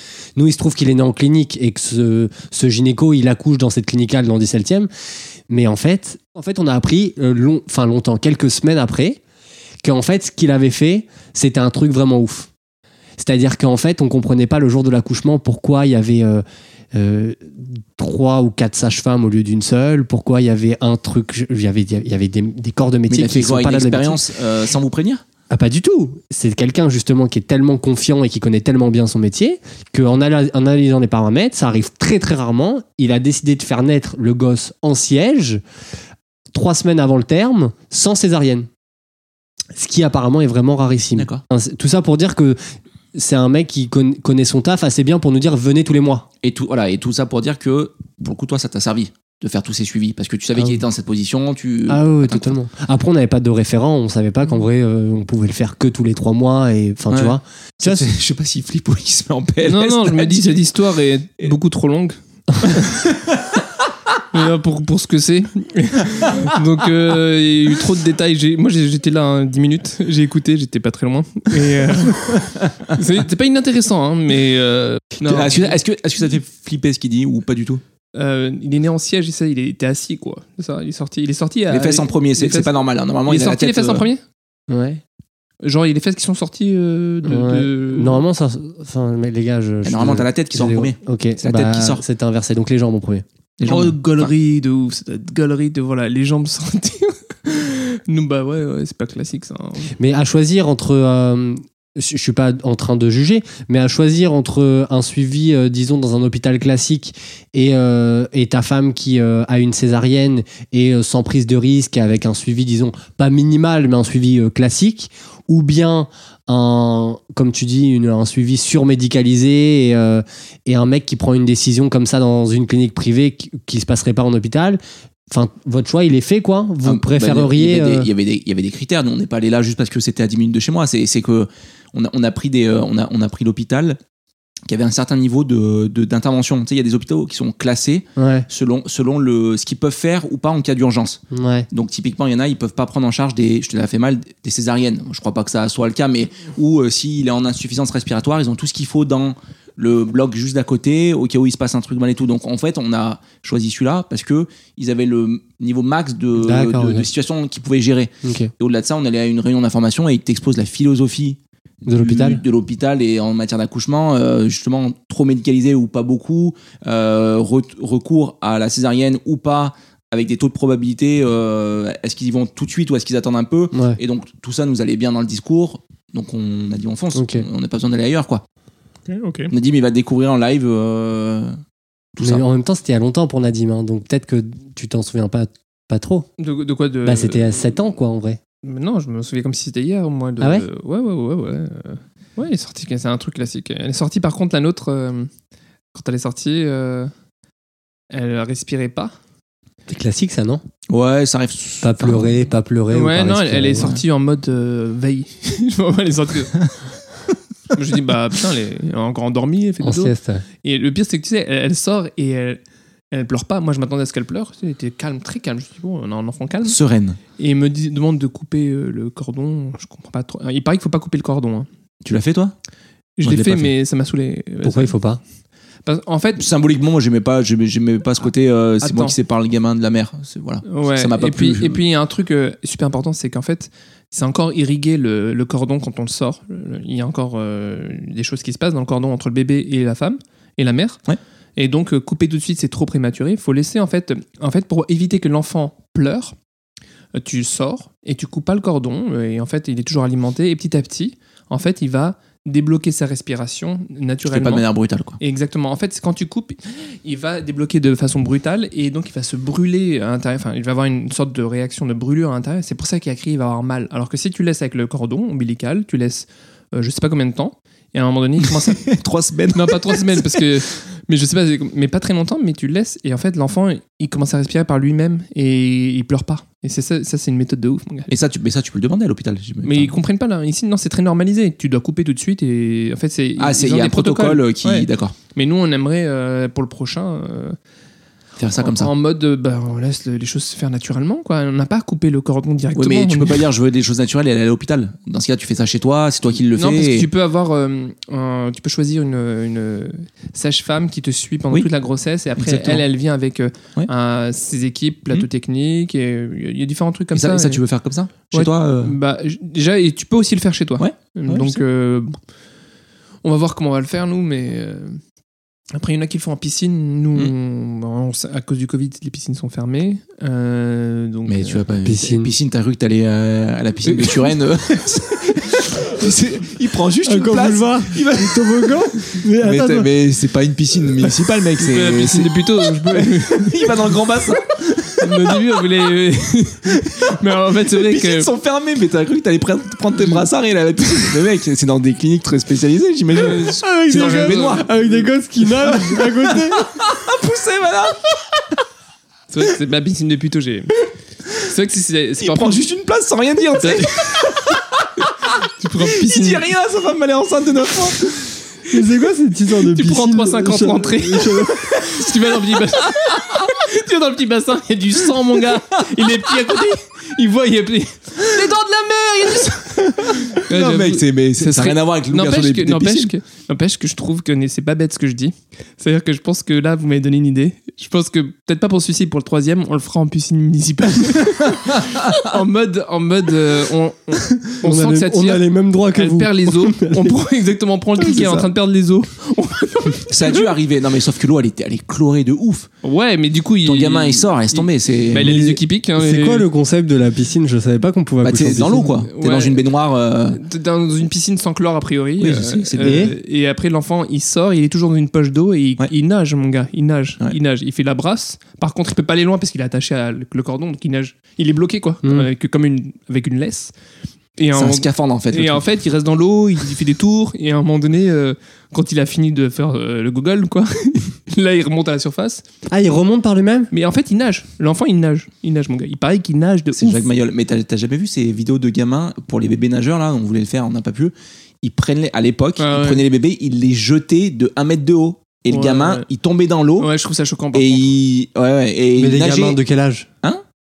Nous, il se trouve qu'il est né en clinique et que ce, ce gynéco, il accouche dans cette clinicale dans le 17e. Mais en fait, en fait, on a appris euh, long, enfin longtemps, quelques semaines après, qu'en fait, ce qu'il avait fait, c'était un truc vraiment ouf. C'est-à-dire qu'en fait, on comprenait pas le jour de l'accouchement pourquoi il y avait euh, euh, trois ou quatre sages-femmes au lieu d'une seule, pourquoi il y avait un truc, je- il y avait, il y avait des, des corps de Mais métier là, qui ils sont ont pas une là d'habitude. expérience euh, sans vous prévenir Ah pas du tout. C'est quelqu'un justement qui est tellement confiant et qui connaît tellement bien son métier qu'en analysant les paramètres, ça arrive très très rarement. Il a décidé de faire naître le gosse en siège trois semaines avant le terme sans césarienne. Ce qui apparemment est vraiment rarissime. D'accord. Hein, c'est- Tout ça pour dire que c'est un mec qui conna- connaît son taf assez bien pour nous dire venez tous les mois. Et tout, voilà, et tout ça pour dire que, pour le coup, toi, ça t'a servi de faire tous ces suivis parce que tu savais Ah qu'il oui. était dans cette position. Tu... Ah oui, Attends, totalement. Après, on n'avait pas de référent, on savait pas qu'en vrai, euh, on pouvait le faire que tous les trois mois. Et enfin, Ouais. tu vois. Tu vois, c'est- Je sais pas s'il flippe ou il se met en PLS. Non, non, je me dis là-dessus. cette histoire est beaucoup trop longue. euh, pour, pour ce que c'est. Donc euh, il y a eu trop de détails. J'ai- Moi j'ai- j'étais là hein, 10 minutes, j'ai écouté, j'étais pas très loin. Et, euh, c'est c'est pas inintéressant, hein, mais. euh, non. Est-ce que, est-ce que- est-ce que ça te fait flipper ce qu'il dit ou pas du tout Euh, il est né en siège, et ça, il était assis quoi. C'est ça, il est sorti. Il est sorti à. Les fesses en premier, c'est Euh, les fesses- c'est pas normal. hein. Normalement, il est a la sorti les tête, fesses en euh, premier Ouais. Genre il y a les fesses qui sont sorties euh, de, Ouais. de- Normalement, ça. Enfin, mais les gars, je. je- bah, Normalement, t'as la tête qui sort en je- premier. Ok. bah, C'est la tête qui sort. C'était inversé. Donc les jambes en premier. Les gens- Oh, galerie de ouf, cette galerie de voilà, les jambes sorties. Nous, bah ouais, ouais, c'est pas classique ça. hein. Mais à choisir entre. euh, je je suis pas en train de juger, mais à choisir entre euh, un suivi, euh, disons, dans un hôpital classique et, euh, et ta femme qui euh, a une césarienne et euh, sans prise de risque, avec un suivi, disons, pas minimal, mais un suivi euh, classique, ou bien un, comme tu dis, une- un suivi surmédicalisé et, euh, et un mec qui prend une décision comme ça dans une clinique privée qui, qui se passerait pas en hôpital. Enfin, votre choix, il est fait, quoi. Vous Ah, bah, il préféreriez. y avait des- euh, Il y, avait des, il y avait des critères. Nous, on n'est pas allé là juste parce que c'était à 10 minutes de chez moi. C'est c'est que on a, on a pris des, euh, on a, on a pris l'hôpital qui avait un certain niveau de de- d'intervention. Tu sais, il y a des hôpitaux qui sont classés Ouais, selon selon le ce qu'ils peuvent faire ou pas en cas d'urgence. ouais. Donc typiquement, il y en a, ils peuvent pas prendre en charge des, je te l'ai fait mal, des césariennes. Je crois pas que ça soit le cas, mais ou euh, s'il est en insuffisance respiratoire, ils ont tout ce qu'il faut dans le bloc juste d'à côté, au cas où il se passe un truc mal et tout. Donc en fait, on a choisi celui-là parce que ils avaient le niveau max de, D'accord, de, ok. de situation qu'ils pouvaient gérer. Ok. Et au-delà de ça, on allait à une réunion d'information et ils t'exposent la philosophie De l'hôpital de l'hôpital et en matière d'accouchement, euh, justement trop médicalisé ou pas beaucoup, euh, re- recours à la césarienne ou pas, avec des taux de probabilité, euh, est-ce qu'ils y vont tout de suite ou est-ce qu'ils attendent un peu Ouais. Et donc tout ça nous allait bien dans le discours, donc on a dit on fonce, Ok. on n'a pas besoin d'aller ailleurs quoi. ok. On a dit mais il va découvrir en live euh, tout Mais ça. en même temps, c'était il y a longtemps pour Nadim, hein, donc peut-être que tu t'en souviens pas, pas trop. De, de quoi de... Bah, c'était à 7 ans, quoi, en vrai. Mais non, je me souviens comme si c'était hier, moi. De... Ah ouais Ouais, ouais, ouais, ouais. euh, Ouais, elle est sortie, c'est un truc classique. Elle est sortie, par contre, la nôtre, euh, quand elle est sortie, euh, elle respirait pas. C'est classique, ça, non Ouais, ça arrive. Pas pleurer, pas pleurer. ou ouais, pas non, elle, respirer. elle est sortie en mode euh, veille. je vois pas, elle est sortie. Je me suis dit, bah putain, elle est encore endormie, elle fait En dodo. sieste. ouais. Et le pire, c'est que tu sais, elle, elle sort et elle, elle pleure pas. Moi, je m'attendais à ce qu'elle pleure. Elle était calme, très calme. Je me suis dit, bon, on a un enfant calme. Sereine. Et il me dit- demande de couper euh, le cordon. Je comprends pas trop. Il paraît qu'il faut pas couper le cordon. hein. Tu l'as fait toi Je Moi, je l'ai l'ai fait, pas fait. mais ça m'a saoulé. Euh, Pourquoi il ça- faut pas parce- En fait, Symboliquement, moi j'aimais pas, j'aimais, j'aimais pas ce côté. euh, c'est moi Attends. qui sépare le gamin de la mère. C'est voilà. ouais. ça m'a pas et plu, Puis, je- Et puis, il y a un truc euh, super important, c'est qu'en fait, c'est encore irrigué le, le cordon quand on le sort. Le- Il y a encore euh, des choses qui se passent dans le cordon entre le bébé et la femme et la mère. Ouais. Et donc, euh, couper tout de suite, c'est trop prématuré. Il faut laisser, en fait, en fait, pour éviter que l'enfant pleure, euh, tu sors et tu coupes pas le cordon. euh, Et en fait, il est toujours alimenté. Et petit à petit, en fait, il va débloquer sa respiration Je fais naturellement. pas de manière brutale quoi. Exactement. En fait, c'est quand tu coupes, il va débloquer de façon brutale et donc il va se brûler à l'intérieur. Enfin, il va avoir une sorte de réaction de brûlure à l'intérieur. C'est pour ça qu'il a crié, il va avoir mal. Alors que si tu laisses avec le cordon ombilical, tu laisses euh, je sais pas combien de temps et à un moment donné, il commence à. Trois semaines. non, pas trois semaines parce que. Mais je sais pas, c'est- mais pas très longtemps, mais tu le laisses et en fait, l'enfant il commence à respirer par lui-même et il pleure pas. Et c'est ça, ça c'est une méthode de ouf, mon gars. Et ça, tu, mais ça, tu peux le demander à l'hôpital. j'imagine. Mais ils comprennent pas là. Ici, non, c'est très normalisé. Tu dois couper tout de suite et en fait, c'est. ah, ils c'est ont il y a des un protocole euh, qui, Ouais. d'accord, Mais nous, on aimerait euh, pour le prochain euh, faire ça comme en, ça. en mode, euh, bah, on laisse le- les choses se faire naturellement, quoi. On n'a pas coupé le cordon Oui, directement. mais tu On- peux pas dire je veux des choses naturelles et aller à l'hôpital. Dans ce cas, tu fais ça chez toi, c'est toi qui le non, fais. parce que et- tu peux avoir, euh, un- tu peux choisir une, une sage-femme qui te suit pendant Oui. toute la grossesse et après Exactement. elle, elle vient avec euh, Ouais. un- ses équipes, plateau Mhm. technique et euh, il y a différents trucs comme et ça, ça. et ça, Et- tu veux faire comme ça Ouais. chez toi. euh, Bah, j- déjà, et tu peux aussi le faire chez toi. Ouais. je Donc, sais. euh, on va voir comment on va le faire, nous, mais. euh, Après, il y en a qui le font en piscine. Nous, Hmm. on- on sait- à cause du Covid, les piscines sont fermées. Euh, donc, Mais tu vas pas Piscine. Piscine, t'as cru que t'allais euh, à la piscine de Turenne. euh. Ah, C'est- il prend juste une place. il va toboggan. Mais Mais, attends, t'as- mais c'est pas une piscine municipale, mec. C'est la C'est, piscine de plutôt. Je peux... c'est- il va dans le grand bassin. Au début, on voulait. euh, mais en fait, c'est Les vrai piscines que. sont fermées, mais t'as cru que t'allais pre- prendre tes brassards et aller à la piscine. Mais mec, c'est dans des cliniques très spécialisées, j'imagine. avec, C'est dans des une gosses- baignoire. avec des gosses qui nagent à côté. Poussez, madame. C'est vrai que c'est ma piscine de plutôt. J'ai. C'est vrai que c'est. c'est Il pas- prend juste une place sans rien dire. tu sais. Tu prends Il dit piscine. rien, sa femme elle est enceinte de 9 ans. Mais c'est quoi cette histoire de Tu prends piscine 3,50 Je- l'entrée. je- Si tu vas dans le petit bassin. Tu vois, dans le petit bassin, il y a du sang, mon gars. Il est pieds à côté. Il voit, il est Les dents de la mer, il y a du sang. Non, mec, c'est- mais c'est- ça ça n'a serait- rien à voir avec l'ouverture N'empêche des, que, des n'empêche piscines. que, n'empêche que je trouve que n'est- c'est pas bête ce que je dis. C'est-à-dire que je pense que là, vous m'avez donné une idée. Je pense que peut-être pas pour celui-ci, pour le troisième, on le fera en piscine municipale. en mode, en mode, euh, on, on, on a sent que les- ça on a tire. les mêmes droits que Elle vous. perd les os. On prend exactement, on prend le truc c'est qui est en ça. train de perdre les os. Ça a dû arriver. Non, mais sauf que l'eau, elle, était- elle est chlorée de ouf. Ouais, mais du coup, il, Ton gamin, il sort, laisse tomber. C'est Bah, il a Mais les yeux qui piquent. hein, C'est et- quoi le concept de la piscine Je savais pas qu'on pouvait Bah, accoucher t'es dans en l'eau, piscine. quoi. T'es Ouais. dans une baignoire. euh, dans une piscine sans chlore a priori euh, Oui, je sais, c'est et après l'enfant il sort il est toujours dans une poche d'eau et il, Ouais. il nage mon gars il nage Ouais. il nage il fait la brasse par contre il peut pas aller loin parce qu'il est attaché à le le cordon donc il nage il est bloqué quoi Mm. avec, comme une, avec une laisse et, Hmm. C'est en, un scaphandre, en fait. le et en truc. fait il reste dans l'eau il fait des tours et à un moment donné euh, quand il a fini de faire euh, le google quoi là il remonte à la surface Ah, il remonte par lui-même mais en fait il nage l'enfant il nage il nage mon gars il paraît qu'il nage de C'est ouf. Jacques Mayol. Mais t'as t'as jamais vu ces vidéos de gamins pour les bébés nageurs, là On voulait le faire, on n'a pas pu. Ils prennent les- à l'époque, Ah, ils ouais. prenaient les bébés, ils les jetaient de 1 mètre de haut. Et le Ouais, gamin, ouais. il tombait dans l'eau. ouais je trouve ça choquant par Et contre. il, ouais, ouais, et Mais il les nageait. gamins de quel âge Hein